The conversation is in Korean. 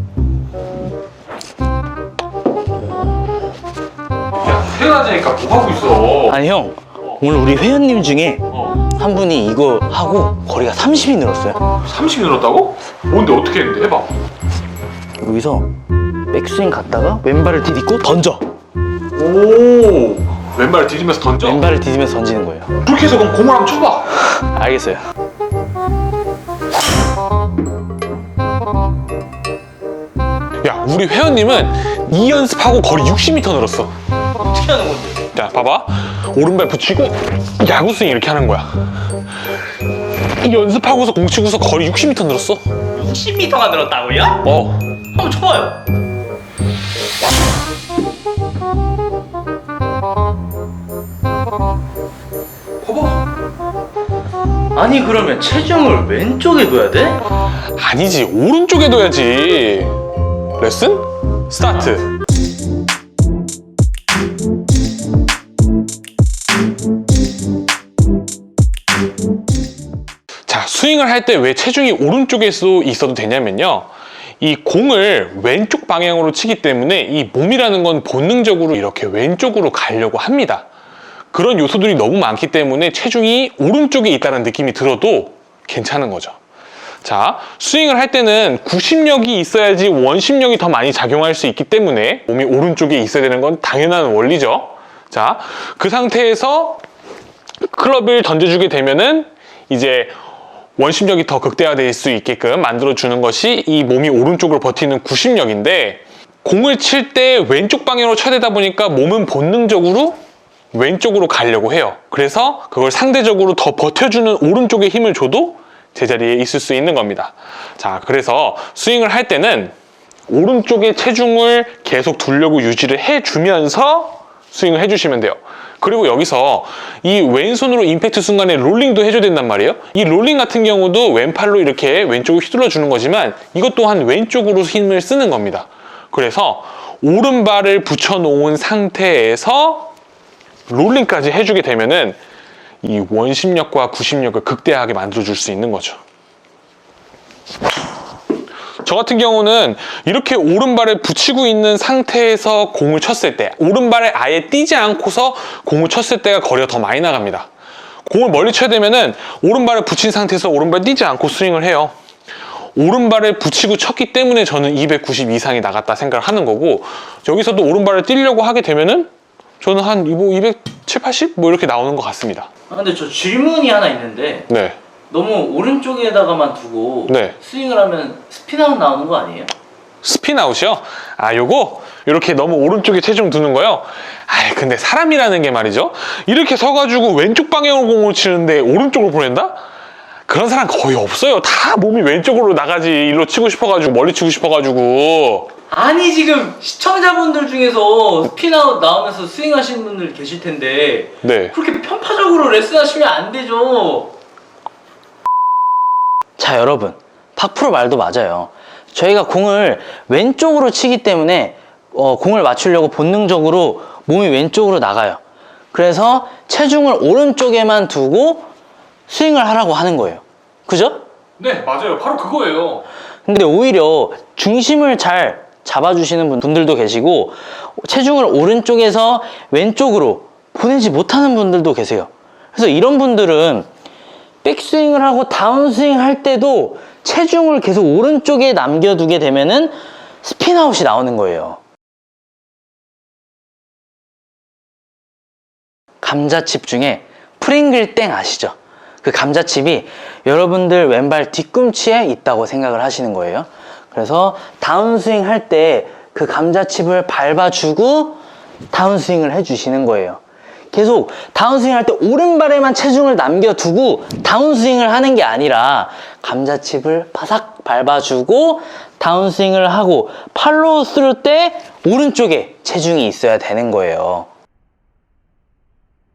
야, 태어나자니까 뭐 하고 있어? 아니 형 오늘 우리 회원님 중에 어. 한 분이 이거 하고 거리가 30이 늘었어요 30이 늘었다고? 뭔데 어떻게 했는데? 해봐. 여기서 백스윙 갔다가 왼발을 디딛고 던져 오. 왼발 뒤지면서 던져. 왼발을 디디면서 던지는 거예요 그렇게 해서 그럼 공을 한번 쳐봐. 알겠어요 우리 회원님은 이 연습하고 거리 60m 늘었어. 어떻게 하는 건데? 자, 봐봐. 오른발 붙이고 야구 스윙 이렇게 하는 거야. 이 연습하고서 공 치고서 거리 60m 늘었어. 60m가 늘었다고요? 어. 한번 쳐봐요. 아니 그러면 체중을 왼쪽에 둬야 돼? 아니지, 오른쪽에 둬야지. 레슨? 스타트. 자, 스윙을 할 때 왜 체중이 오른쪽에서 있어도 되냐면요. 이 공을 왼쪽 방향으로 치기 때문에 이 몸이라는 건 본능적으로 이렇게 왼쪽으로 가려고 합니다. 그런 요소들이 너무 많기 때문에 체중이 오른쪽에 있다는 느낌이 들어도 괜찮은 거죠. 자, 스윙을 할 때는 구심력이 있어야지 원심력이 더 많이 작용할 수 있기 때문에 몸이 오른쪽에 있어야 되는 건 당연한 원리죠. 자, 그 상태에서 클럽을 던져주게 되면은 이제 원심력이 더 극대화될 수 있게끔 만들어주는 것이 이 몸이 오른쪽으로 버티는 구심력인데 공을 칠 때 왼쪽 방향으로 쳐야 되다 보니까 몸은 본능적으로 왼쪽으로 가려고 해요. 그래서 그걸 상대적으로 더 버텨주는 오른쪽에 힘을 줘도 제자리에 있을 수 있는 겁니다. 자, 그래서 스윙을 할 때는 오른쪽에 체중을 계속 두려고 유지를 해주면서 스윙을 해주시면 돼요. 그리고 여기서 이 왼손으로 임팩트 순간에 롤링도 해줘야 된단 말이에요. 이 롤링 같은 경우도 왼팔로 이렇게 왼쪽으로 휘둘러 주는 거지만 이것 또한 왼쪽으로 힘을 쓰는 겁니다. 그래서 오른발을 붙여놓은 상태에서 롤링까지 해주게 되면은 이 원심력과 구심력을 극대화하게 만들어줄 수 있는 거죠. 저 같은 경우는 이렇게 오른발을 붙이고 있는 상태에서 공을 쳤을 때 오른발을 아예 띄지 않고서 공을 쳤을 때가 거리가 더 많이 나갑니다. 공을 멀리 쳐야 되면은 오른발을 붙인 상태에서 오른발 띄지 않고 스윙을 해요. 오른발을 붙이고 쳤기 때문에 저는 290 이상이 나갔다 생각을 하는 거고 여기서도 오른발을 띄려고 하게 되면은 저는 한 270, 80? 뭐 이렇게 나오는 것 같습니다. 아, 근데 저 질문이 하나 있는데 네. 너무 오른쪽에다가만 두고 네. 스윙을 하면 스피나웃 나오는 거 아니에요? 스피나웃이요? 아, 요거 이렇게 너무 오른쪽에 체중 두는 거요? 아, 근데 사람이라는 게 말이죠. 이렇게 서가지고 왼쪽 방향으로 공을 치는데 오른쪽으로 보낸다? 그런 사람 거의 없어요. 다 몸이 왼쪽으로 나가지. 일로 치고 싶어가지고 멀리 치고 싶어가지고. 아니 지금 시청자분들 중에서 스피나웃 나오면서 스윙하시는 분들 계실 텐데 네. 그렇게 편파적으로 레슨하시면 안 되죠. 자 여러분 박프로 말도 맞아요. 저희가 공을 왼쪽으로 치기 때문에 어, 공을 맞추려고 본능적으로 몸이 왼쪽으로 나가요. 그래서 체중을 오른쪽에만 두고 스윙을 하라고 하는 거예요. 그죠? 네, 맞아요. 바로 그거예요. 근데 오히려 중심을 잘 잡아주시는 분- 분들도 계시고 체중을 오른쪽에서 왼쪽으로 보내지 못하는 분들도 계세요. 그래서 이런 분들은 백스윙을 하고 다운스윙 할 때도 체중을 계속 오른쪽에 남겨두게 되면은 스피나웃이 나오는 거예요. 감자칩 중에 프링글 땡 아시죠? 그 감자칩이 여러분들 왼발 뒤꿈치에 있다고 생각을 하시는 거예요. 그래서 다운스윙 할 때 그 감자칩을 밟아주고 다운스윙을 해주시는 거예요. 계속 다운스윙 할 때 오른발에만 체중을 남겨두고 다운스윙을 하는 게 아니라 감자칩을 바삭 밟아주고 다운스윙을 하고 팔로우 스루 때 오른쪽에 체중이 있어야 되는 거예요.